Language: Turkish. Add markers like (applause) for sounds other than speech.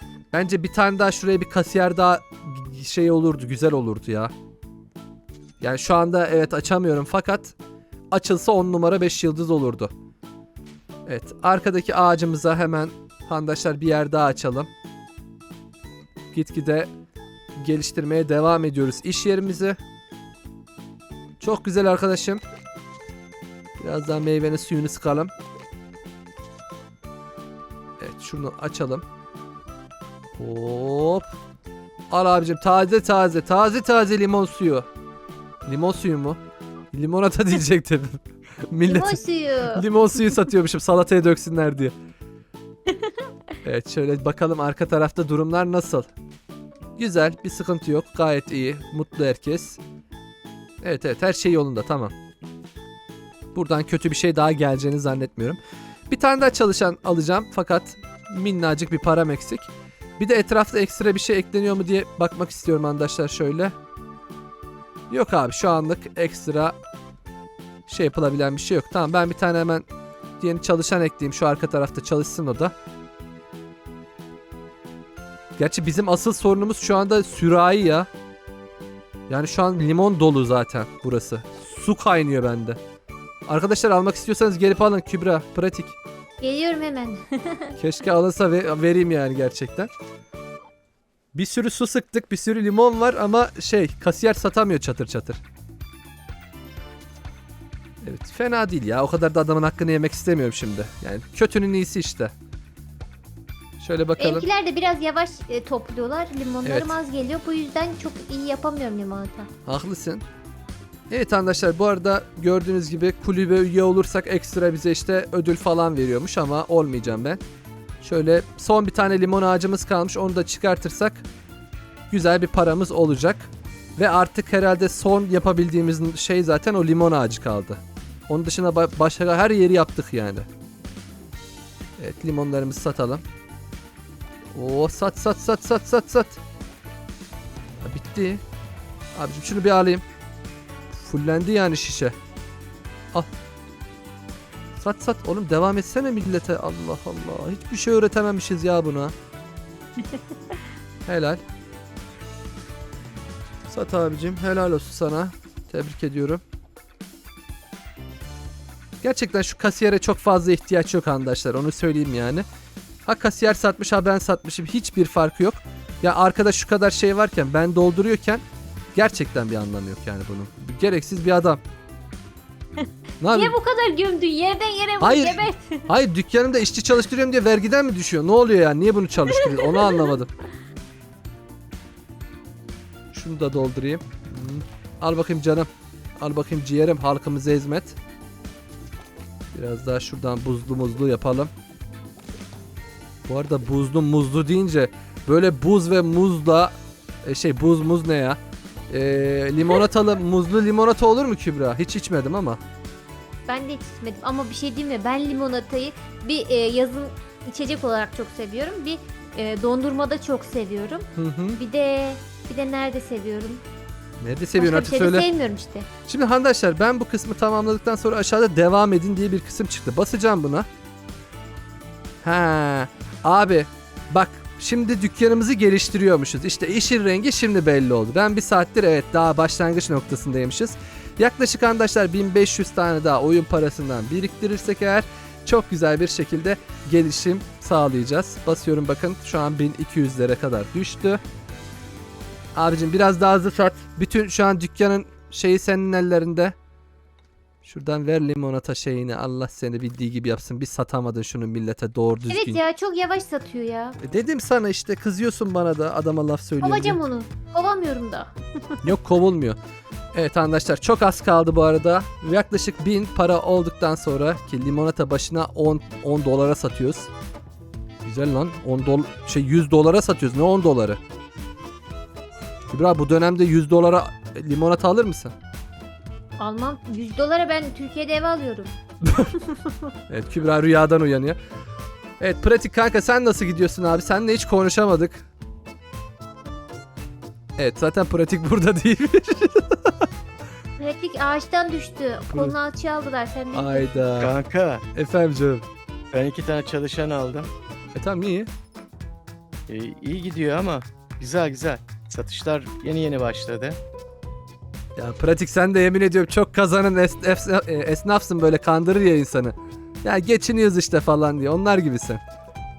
Bence bir tane daha şuraya bir kasiyer daha şey olurdu güzel olurdu ya. Yani şu anda evet açamıyorum fakat açılsa 10 numara 5 yıldız olurdu. Evet arkadaki ağacımıza hemen handaşlar bir yer daha açalım. Gitgide geliştirmeye devam ediyoruz iş yerimizi. Çok güzel arkadaşım. Biraz daha meyvenin suyunu sıkalım. Evet şunu açalım. Hop. Al abicim taze taze taze taze limon suyu. Limon suyu mu? Limonata (laughs) diyecektim. Millet Limon suyu. limon suyu satıyormuşum salataya döksünler diye. evet şöyle bakalım arka tarafta durumlar nasıl. Güzel bir sıkıntı yok gayet iyi mutlu herkes. Evet evet her şey yolunda tamam. Buradan kötü bir şey daha geleceğini zannetmiyorum. Bir tane daha çalışan alacağım fakat minnacık bir param eksik. Bir de etrafta ekstra bir şey ekleniyor mu diye bakmak istiyorum arkadaşlar şöyle. Yok abi şu anlık ekstra şey yapılabilen bir şey yok. Tamam ben bir tane hemen yeni çalışan ekleyeyim. Şu arka tarafta çalışsın o da. Gerçi bizim asıl sorunumuz şu anda sürahi ya. Yani şu an limon dolu zaten burası. Su kaynıyor bende. Arkadaşlar almak istiyorsanız gelip alın Kübra. Pratik. Geliyorum hemen. (laughs) Keşke alınsa ve vereyim yani gerçekten. Bir sürü su sıktık, bir sürü limon var ama şey kasiyer satamıyor çatır çatır. Evet fena değil ya o kadar da adamın hakkını yemek istemiyorum şimdi. Yani kötünün iyisi işte. Şöyle bakalım. Benimkiler de biraz yavaş e, topluyorlar. Limonlarım Evet. az geliyor. Bu yüzden çok iyi yapamıyorum limonata. Haklısın. Evet arkadaşlar bu arada gördüğünüz gibi kulübe üye olursak ekstra bize işte ödül falan veriyormuş ama olmayacağım ben. Şöyle son bir tane limon ağacımız kalmış onu da çıkartırsak güzel bir paramız olacak. Ve artık herhalde son yapabildiğimiz şey zaten o limon ağacı kaldı. Onun dışında ba- başka her yeri yaptık yani. Evet limonlarımızı satalım. Oo sat sat sat sat sat sat. Bitti. Abicim şunu bir alayım. Fullendi yani şişe. Al. Sat sat oğlum devam etsene millete. Allah Allah. Hiçbir şey öğretememişiz ya buna. (laughs) Helal. Sat abicim. Helal olsun sana. Tebrik ediyorum. Gerçekten şu kasiyere çok fazla ihtiyaç yok arkadaşlar. Onu söyleyeyim yani. Ha kasiyer satmış ha ben satmışım. Hiçbir farkı yok. Ya arkada şu kadar şey varken ben dolduruyorken gerçekten bir anlamı yok yani bunun. Gereksiz bir adam. (laughs) ne yapayım? Niye bu kadar gömdün? Yerden yere vur Hayır. gebert. (laughs) Hayır dükkanımda işçi çalıştırıyorum diye vergiden mi düşüyor? Ne oluyor yani? Niye bunu çalıştırıyor? Onu anlamadım. (laughs) Şunu da doldurayım. Hmm. Al bakayım canım. Al bakayım ciğerim. Halkımıza hizmet. Biraz daha şuradan buzlu muzlu yapalım. Bu arada buzlu muzlu deyince böyle buz ve muzla e, şey buz muz ne ya? E, limonatalı muzlu limonata olur mu Kübra? Hiç içmedim ama. Ben de hiç içmedim ama bir şey diyeyim mi? Ben limonatayı bir e, yazın içecek olarak çok seviyorum. Bir e, dondurmada çok seviyorum. Hı hı. Bir de bir de nerede seviyorum? Nerede seviyorsun Başka artık bir şey de söyle. sevmiyorum işte. Şimdi arkadaşlar ben bu kısmı tamamladıktan sonra aşağıda devam edin diye bir kısım çıktı. Basacağım buna. Ha, abi bak şimdi dükkanımızı geliştiriyormuşuz. İşte işin rengi şimdi belli oldu. Ben bir saattir evet daha başlangıç noktasındaymışız. Yaklaşık arkadaşlar 1500 tane daha oyun parasından biriktirirsek eğer çok güzel bir şekilde gelişim sağlayacağız. Basıyorum bakın şu an 1200'lere kadar düştü. Abicim biraz daha hızlı sat. Bütün şu an dükkanın şeyi senin ellerinde. Şuradan ver limonata şeyini. Allah seni bildiği gibi yapsın. Bir satamadın şunu millete doğru düzgün. Evet ya çok yavaş satıyor ya. E Dedim sana işte kızıyorsun bana da adama laf söylüyorum. diye. Kovacağım onu. Kovamıyorum da. (laughs) Yok kovulmuyor. Evet arkadaşlar çok az kaldı bu arada. Yaklaşık 1000 para olduktan sonra ki limonata başına 10 10 dolara satıyoruz. Güzel lan. 10 dol şey 100 dolara satıyoruz. Ne 10 doları? Kübra bu dönemde 100 dolara limonata alır mısın? Almam. 100 dolara ben Türkiye'de ev alıyorum. (laughs) Evet Kübra rüyadan uyanıyor. Evet pratik kanka sen nasıl gidiyorsun abi? Seninle hiç konuşamadık. Evet zaten pratik (laughs) burada değil. Pratik ağaçtan düştü. Kolunu alçıya aldılar. Sen de Ayda. Kanka Efendim canım. ben iki tane çalışan aldım. E tamam iyi. Ee, iyi gidiyor ama güzel güzel. Satışlar yeni yeni başladı. Ya pratik sen de yemin ediyorum çok kazanan es- es- e, esnafsın böyle kandırır ya insanı. Ya geçiniyoruz işte falan diye onlar gibisin.